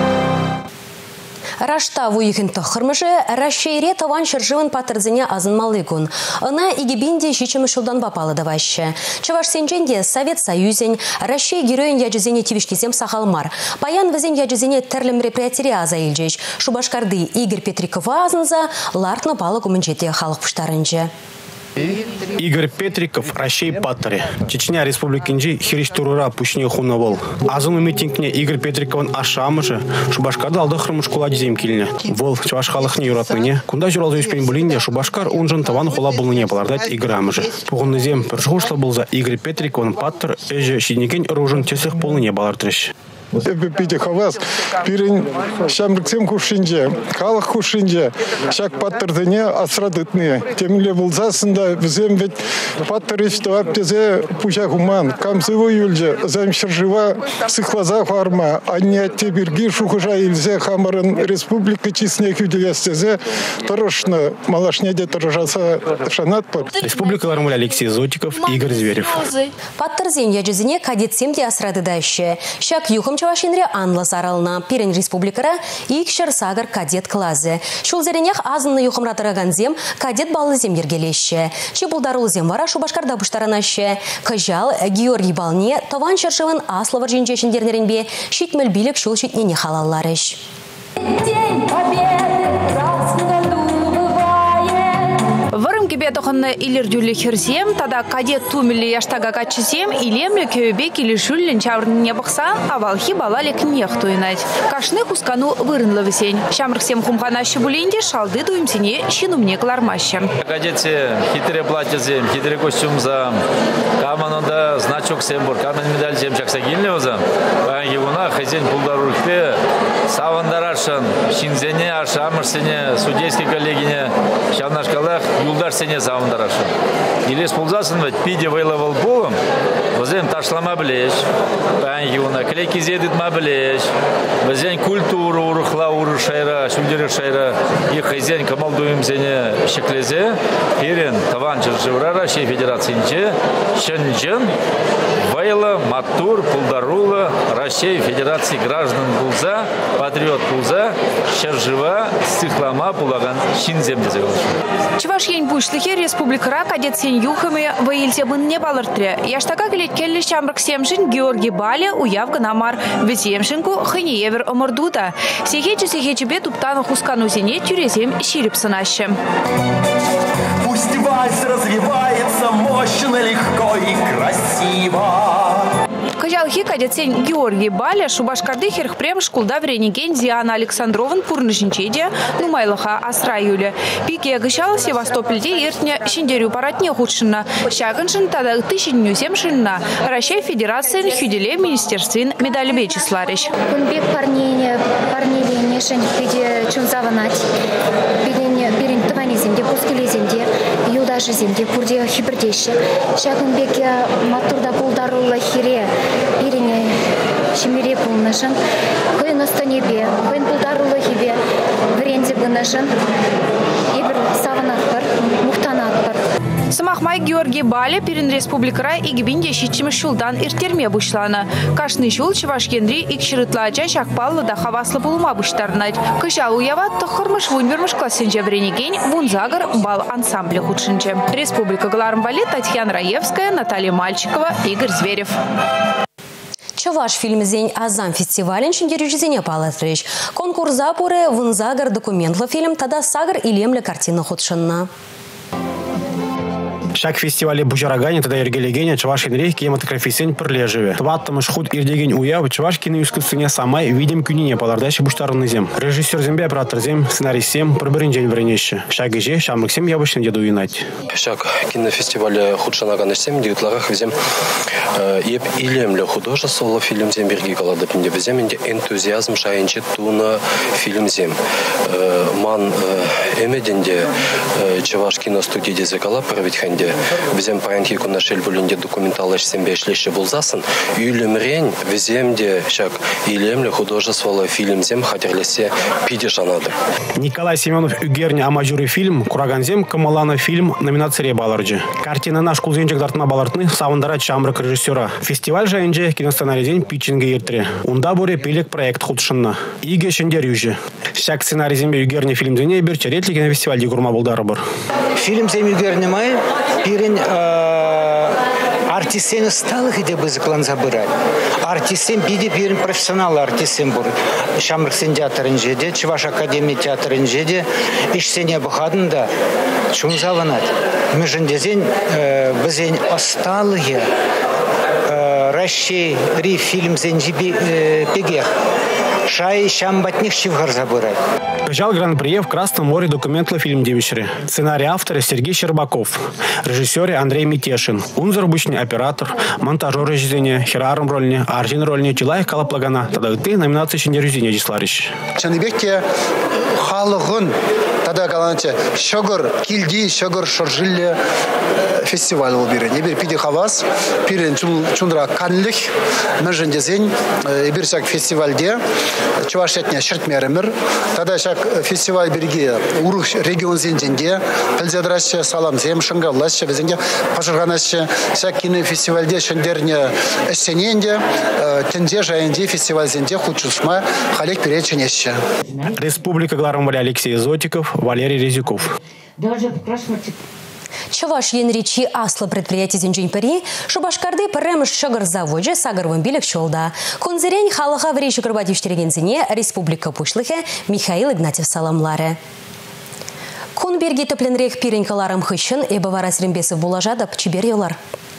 Рашта вуйхин тохырмыжы, рашейре таван шыржывын патырзыне азын малыгун. Она игибинде жичымы шылдан бапалы даваще. Чаваш сенженде Совет Союзен, рашей героин яджизене тивишкизем сахалмар. Паян візен яджизене терлім реприятире аза илжеш. Шубашкарды Игорь Петрикова азынза, лартны палы кумынжете халық пуштарынжы. Игорь Петриков, Ращей Паттаре. Чечня республикинжи хириштурура пушне хунавол. Азыны митингне Игорь Петриковын ашамыжы, Шубашкарда алды хрымыш кула дизем киліне. Вол чуваш халықны юратныне. Кунда журалзы үшпен бұлінде Шубашкар унжын таван хула бұлыне балардат Игорь амыжы. Пуғынны зем піршғышлы болза Игорь Петриковын Паттар әжі шиднекен ұружын тесіх бұлыне балардырыш пиде хавас пирин шамрыксем хушинже халық хушинже шак паттырдыне асрадытны темле булзасында бізем ведь паттырышты аптезе пуча хуман камсывы юльже зам шыржыва сыхлаза фарма анне тебирги шухыжа илзе хамарын республика чисне хүделестезе торошны малашнеде торожаса шанат пар. Республика лармуля алексей зотиков игорь зверев. Паттырзен яжызіне кадетсемде асрадыдаще шак юхым чавашинре анла сарална пирен республикара икшер сагар кадет клазы. Шулзеренех азынны юхымратыраганзем кадет баллызем ергелеще. Чебулдарулзем вара шубашкарда буштаранаще. Кыжал Георгий Балне тован шершывын асловар жинчешіндернеренбе шитмел билік шул шитнене халалларыш. Кебе тохынны илердюлі херсем, тада кадет тумілі яштага качысем, илемлі көбе келішүлін чаврын бақсан, авалхи балалек нех туйнать. Кашны кускану вырынлы весень. Шамрыксем хумхана шыбулинде шалды дуемсене шинумне клармаще. Кадете хитре платьезем, хитре костюмза, каманында значок сембур, камен медаль зем чакса гильневза. Баянги вуна хазен пулдарурхпе, савандарашын, шинзене, ашамырсене, судейский коллегине, шавнашкалах, юлдар сене завындарашы. Илес пулзасын вет пиде вайлавал болым, Вазем ташлама білеш, юна, клейки зедит ма білеш, вазен культура урыхла урышайра, шүлдері шайра, и хазен камал дуем зене шеклезе, херен таван жыржывра Россия Федерациянче, шынжын, вайла, матур, пулдарула, Россия Федерации граждан пулза, патриот пулза, шыржыва, стихлама пулаган шинзем. Чуваш ень бушлыхе республикара кадет сен юхами ваилте бын не балыртре. Яштака келет келли шамрак семшин Георгий Бале уяв намар веземшинку хыне евер омырдуда. Сехечи сехечи бе туптаны хускану зене тюрезем ширип. Пусть вальс развивается мощно, легко и красиво. Кажалхи кадетсен Георгий Баля, Шубашкарды херхпрем шкулда вренеген Диана Александрован пурнышинчеде, Нумайлаха Асра Юля. Пике гышал Севастопольде иртня шиндерю паратне худшина. Шагыншин тада тысячню семшинна. Россия Федерация хюделе министерствен медаль бечисларищ. Кунбек парнение, парнение нешен пиде чунзаванать. Пидене берин тыванеземде, пускелеземде, юлдашеземде, пурде хибрдеше. Шагынбеке матурда пулдарула хире шимире пулнышын, хойн останебе, хойн пулдарулы хибе, вренде бынышын, бар, мухтанат бар. Самахмай Георгий Бале перен республикара игибинде щичимы шулдан иртерме бушланы. Кашны шул чевашкенри икширытлача шакпаллы да хаваслы булума буштарнать. Кышал уява тохырмыш вунвермыш классенче вренеген вунзагар бал ансамбле худшинче. Республика Галармбали Татьяна Раевская, Наталья Мальчикова, Игорь Зверев. Чаваш фильмзен Азам фестивален шиндерюжизене палатрыш. Конкурс запуры вынзагар документлы фильм тада сагар илемле картина худшынна. Шак фестивале Бужарагане тогда ергелегене Чаваш Енрей кинематографисен пірлежеве. Тваттымыш худ ирдеген уя Чаваш киноискусствене самай видим палардайшы буштарыны зем. Режиссер зембе оператор зем, сценарий сем, пірбірін жен вренеші. Шак еже, шамлык сем ябышын деду уйнать. Шак кинофестивале худшанаганы сем, девятларах взем еп илемле художество фильм зем берги калады пинде взем, инде энтузиазм шайынче туна фильм зем. Ман эмеденде киностудия дезекала проведь ханде бөлінде візем паянхи кунашел бөлінде документалы ішсембе ішлеші болзасын үйлімрен віземде шак илемлі художестволы фильмзем хатерлесе пиде жанады Николай Семенов үгерне амажуры фильм Кураганзем Камалана фильм номинация баларджы картина наш кулзенчик дартына балартны савындара чамрык режиссера фестиваль жайынже киносценарийден питчинге ертіре унда боре пелек проект худшынна. Иге шендер южи шак сценарийзембе үгерне фильмзене бир черетлі кинофестивальде курма булдары бар фильм зем үгерне май пирен э, артистен сталых иде біз клан забырать. Артистен биде бирин профессионал артистен бур. Шамрыксен театрын жеде, Чуваш академия театрын жеде, ишсене бұхадын да, заванат. межендезен бізен осталые Россия ри фильм зенжиби пегех шай шамбатних шивгар забырай. Кыжал гран-при в Красном море документла фильм девичери. Сценарий автора Сергей Щербаков. Режиссер Андрей Митешин. Унзор обычный оператор, монтажер режиссения, хераром рольне, аржин рольне, Чилаев Калаплагана. Тогда ты номинация шине режиссения дислариш. Чаныбекке халығын тада каланча шогор килди шогор шоржиле фестиваль ол бире небир пиди хавас пирен чундра канлих мыжын дезен бир шак фестивальде чувашетне шертмеремир тада шак фестиваль бирге урух регион зенженде пілзедраше салам зем шыңгаллаще бізенге пашырганаще шак кино фестивальде шендерне эссененде э, тенде жайынде фестиваль зенде хучушма халек переченеще Республика Гларамвали Алексей Зотиков, Валерий Резюков. Чаваш енричи аслы предприятие зенжин пери, шубашкарды пірреміш шығыр заводжы сағырвын билік шолда. Конзерен халыға врей зіне республика пушлыхе Михаил Игнатьев саламлары. Кунберги тепленрек пиренькаларым хыщын, эбі варасрымбесів булажадып чибер елар.